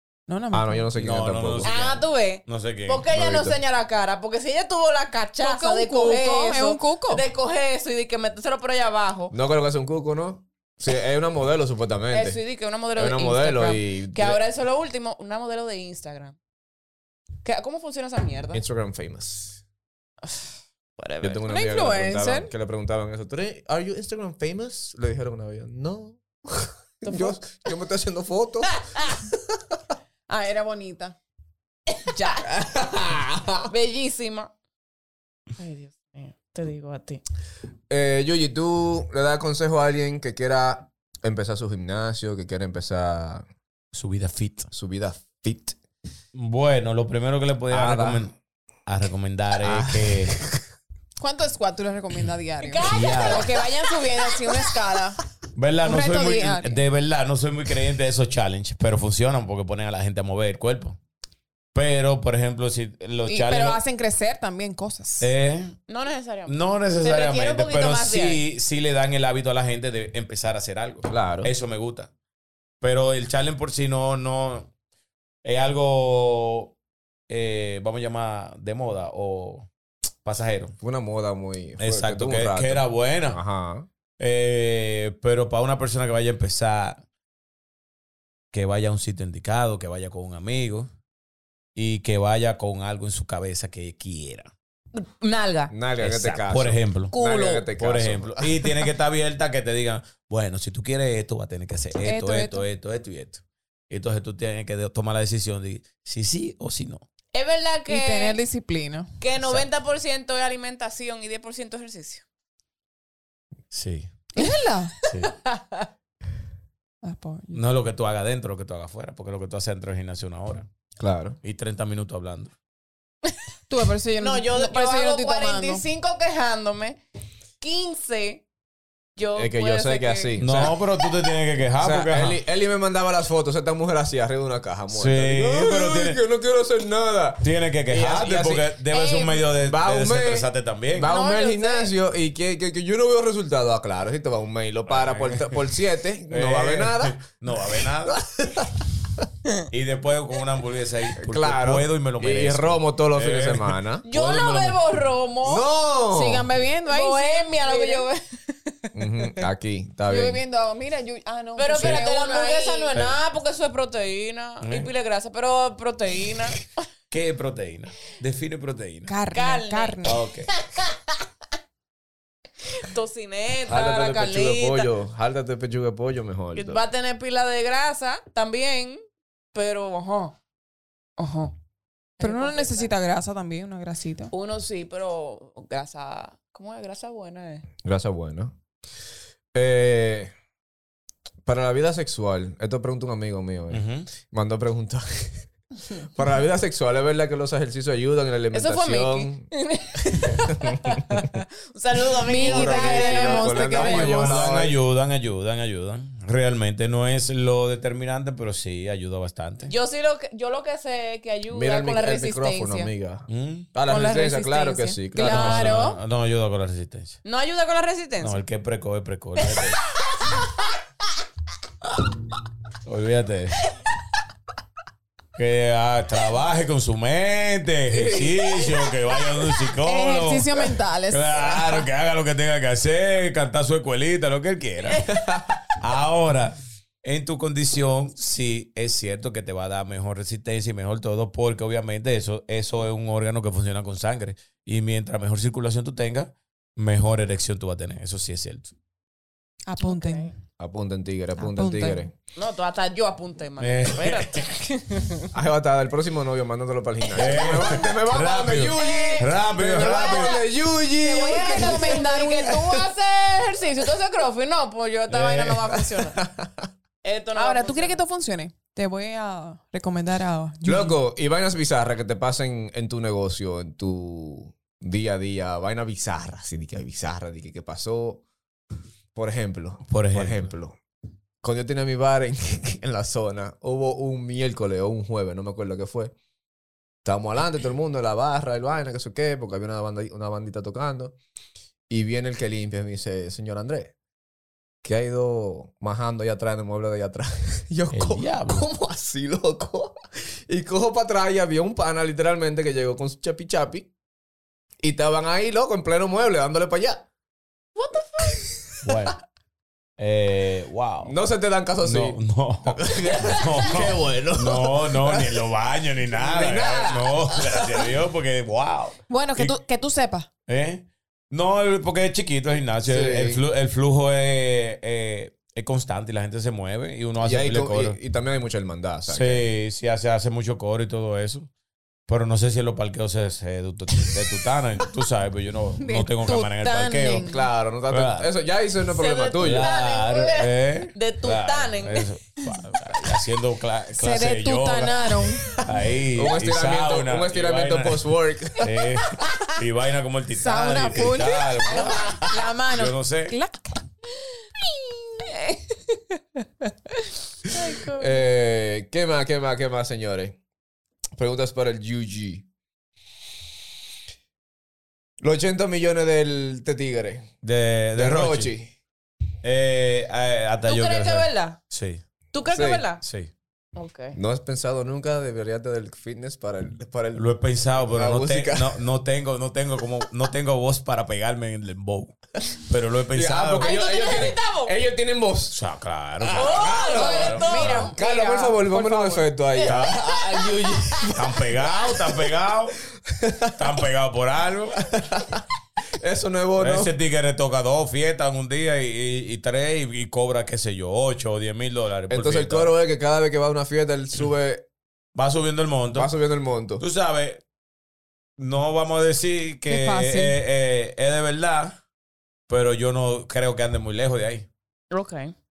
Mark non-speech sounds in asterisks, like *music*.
No, no, Ah, no, yo no sé quién No, es no, no, tampoco. no sé. Ah, tú ves. No sé qué. Porque ella no Margarita. enseña la cara. Porque si ella tuvo la cachaza Porque de un cuco, coger eso, es un cuco. de coger eso y de que metérselo por allá abajo. No creo que sea un cuco, ¿no? Sí, es una modelo, supuestamente. Eso y de que una modelo es una de modelo Instagram. y Que ahora eso es lo último, una modelo de Instagram. ¿Qué- ¿Cómo funciona esa mierda? Instagram famous. Yo *sighs* Whatever. tengo una, Una amiga que le influencer. preguntaban- que le preguntaban eso. ¿Tú eres, are you Instagram famous? Le dijeron una vez, no. *laughs* yo, yo me estoy haciendo fotos. *laughs* Ah, era *laughs* bonita. Ya. Bellísima. Ay, Dios mío. Te digo a ti. Eh, Yuji, ¿tú le das consejo a alguien que quiera empezar su gimnasio, que quiera empezar Su vida fit. su vida fit? Bueno, lo primero que le podría Ah, recomen- a recomendar es que. ¿Cuántos squats tú les recomiendas diario? Ya. Porque vayan subiendo así una escala. ¿Verdad? Un No soy reto muy, diario. de verdad, no soy muy creyente de esos challenges, pero funcionan porque ponen a la gente a mover el cuerpo. Pero, por ejemplo, si los Y- pero challenges. hacen crecer también cosas. Eh, No necesariamente. no requiere un necesariamente, poquito pero más de sí, sí le dan el hábito a la gente de empezar a hacer algo. Claro. Eso me gusta. Pero el challenge por sí no, no es algo, eh, vamos a llamar, de moda o pasajero. Fue una moda muy. fuerte, Exacto, tuvo un que, rato. que era buena. Ajá. Eh, pero para una persona que vaya a empezar, que vaya a un sitio indicado, que vaya con un amigo y que vaya con algo en su cabeza que quiera. Nalga. Nadie que te Exacto, caso. Por ejemplo. Culo, Nadie que te Por este caso. ejemplo. Y tiene que estar abierta a que te digan, bueno, si tú quieres esto, va a tener que hacer esto, Esto, esto, esto, esto, y esto. Y entonces tú tienes que de- tomar la decisión de si sí o si no. Es verdad Y tener que, disciplina. que Exacto. 90% es alimentación y 10% ejercicio. Sí. ¿Es verdad? sí. Ah, pobre. *laughs* No es lo que tú hagas dentro, lo que tú hagas afuera, porque lo que tú haces dentro del gimnasio una hora Claro. y 30 minutos hablando. Tú, por eso yo no, No, yo, por yo eso yo hago no estoy tomando. 45 quejándome, 15 yo Es que puede yo sé ser que así. No, O sea, pero tú te tienes que quejar o sea, Ah, porque. ajá. Eli, Eli me mandaba las fotos, esta mujer así, arriba de una caja muerta. Sí, Digo, "Ay, pero tiene- que no quiero hacer nada. Tienes que quejarte Y así- y así- porque debe ser Ey, un medio de, va un de mes, desestresarte también. Va Eh, No, un mes yo al sé. gimnasio y que, que, que yo no veo resultados. Ah, claro, si te va un mes y lo para por, por siete, no va a haber Eh, nada. *laughs* No va a haber nada. *laughs* y después con una hamburguesa ahí. porque Claro. Puedo y me lo merezco. Y romo todos los fines Eh. de *laughs* semana. Yo Bueno, no me lo- bebo romo. ¡No! Sigan bebiendo ahí. sí. Bohemia, lo que yo veo. Ujú, Aquí, está Yo bien. bebiendo agua. Mira, yo. Ah, no. Pero yo soy espérate, la una hamburguesa ahí. no es nada porque eso es proteína. Y Eh. pile grasa, pero proteína. ¿Qué es proteína? Define proteína. Carne, Carne. carne. Ah, ok. Tocineta, la Jáltate el pechuga de carnita. pollo. Jáltate el pechuga de pollo mejor. Que Va a tener pila de grasa también, pero ojo. Ojo. Pero uno necesita grasa también, una grasita. Uno sí, pero grasa. ¿Cómo es? Grasa buena es. Grasa buena. Eh, para la vida sexual, esto pregunta un amigo mío. eh. Ujú. Mandó a preguntar. para la vida sexual, ¿es verdad que los ejercicios ayudan en la Eso fue alimentación? *laughs* Un saludo, amigo. Miguel, te queremos, te Orlando, queremos. yo Ayudan, no- ayudan, ayudan, ayudan. Realmente no es lo determinante, pero sí ayuda bastante. Yo sí lo que, yo lo que sé es que ayuda Mira el, con mic- la el micrófono, resistencia. amiga. ¿Mm? Ah, la Con la resistencia, claro que resistencia. sí. Claro. que sí. Claro. No, no ayuda con la resistencia. ¿No ayuda con la resistencia? No, el que es precoz es precoz. *laughs* Olvídate. Que ah, trabaje con su mente, ejercicio, que vaya a un psicólogo. Ejercicio *laughs* mentales. Claro, que haga lo que tenga que hacer, cantar su escuelita, lo que él quiera. Ahora, en tu condición, sí es cierto que te va a dar mejor resistencia y mejor todo, porque obviamente eso, eso es un órgano que funciona con sangre. Y mientras mejor circulación tú tengas, mejor erección tú vas a tener. Eso sí es cierto. Apunten. Apunten, tigre, apunten, Apunten. tigre. No, tú hasta yo apunté, man. *laughs* Eh. Espérate. Ay, va a estar Ah, el próximo novio mandándolo para el Eh, gimnasio. Te me va a dar rápido, rápido, rápido. de Yuji. Te voy a recomendar Y que un- tú haces ejercicio, tú haces crossfit. No, pues yo esta Eh. vaina no va a funcionar. Esto no va Ahora, a ¿tú crees que funcionar. esto funcione? Te voy a recomendar a... Loco, y vainas bizarras que te pasen en tu negocio, en tu día a día. Vainas bizarras, sí, de que bizarra, de que, que pasó. Por ejemplo, Por por ejemplo. ejemplo, cuando yo tenía mi bar en, *laughs* en la zona, hubo un miércoles o un jueves, no me acuerdo qué fue. Estábamos adelante, todo el mundo, en la barra, el vaina, que sé qué, porque había una, banda, una bandita tocando. Y viene el que limpia y me dice, señor Andrés, que ha ido majando allá atrás en el mueble de allá atrás. *laughs* Y yo, El ¿cómo, diablo. cómo así, loco? *laughs* Y cojo para atrás y había un pana literalmente que llegó con su chapi chapi. Y estaban ahí, loco, en pleno mueble, dándole para allá. Bueno. Eh, wow. No se te dan caso así. *laughs* no. no. Qué bueno. No, no, ni en los baños, ni nada. Ni nada. ¿eh? No, gracias a Dios, porque wow. Bueno, que Y- tú, que tú sepas. ¿Eh? No, el- porque es chiquito el gimnasio. Sí. El, el flu- el flujo es, es- es constante y la gente se mueve y uno Y, hace ahí pile co- coro. y- y también hay mucha hermandad, ¿sabes? sí, sí, hace, hace mucho coro y todo eso. Pero no sé si en los parqueos se, se de, tutanan. Tú sabes, pero yo no, no *laughs* De tengo cámara en el tutanen. parqueo. Claro, no tanto. Claro. Eso ya hizo un problema ve- tuyo. Claro, *laughs* ¿eh? De tutanen. Claro, eso. Pa- pa- Haciendo cla- *laughs* Se clase de yoga. *laughs* detutanaron. Ahí, Un y estiramiento, sauna, un y estiramiento vaina. post-work. *laughs* Eh, y vaina como el Sauna titán. full. *laughs* La mano. Yo no sé. Clac. Eh, ¿Qué más, qué más, qué más, señores? Preguntas para el UG. Los 80 millones del Te Tigre. De, de, De Rochi. Rochi. Eh, eh, hasta ¿Tú yo crees que es saber. verdad? Sí, ¿Tú crees que Sí. es verdad? sí. Ok. No has pensado nunca de variarte del fitness para el. Para el... Lo he pensado, La pero no, te- música. no, no tengo, no tengo como, no tengo voz para pegarme en el bow. Pero *laughs* lo he Ah, pensado. porque Ay, ellos, ¿tú ellos tienes tienen, centavos? ellos tienen O voz. sea, claro. Ah, sobre todo. Mira, Carlos, por favor, ponme un efecto ahí. *laughs* Ah. Al UG. Están pegados, están pegados. Están pegados por algo. Eso no es bono. Ese tigre toca dos fiestas en un día y, y- y tres y, y cobra, qué sé yo, ocho o diez mil dólares. por Entonces el fiesta. coro es que cada vez que va a una fiesta, él sube, va subiendo el monto. va subiendo el monto. Tú sabes, no vamos a decir que Qué fácil. eh, eh, es de verdad, pero yo no creo que ande muy lejos de ahí. Ok.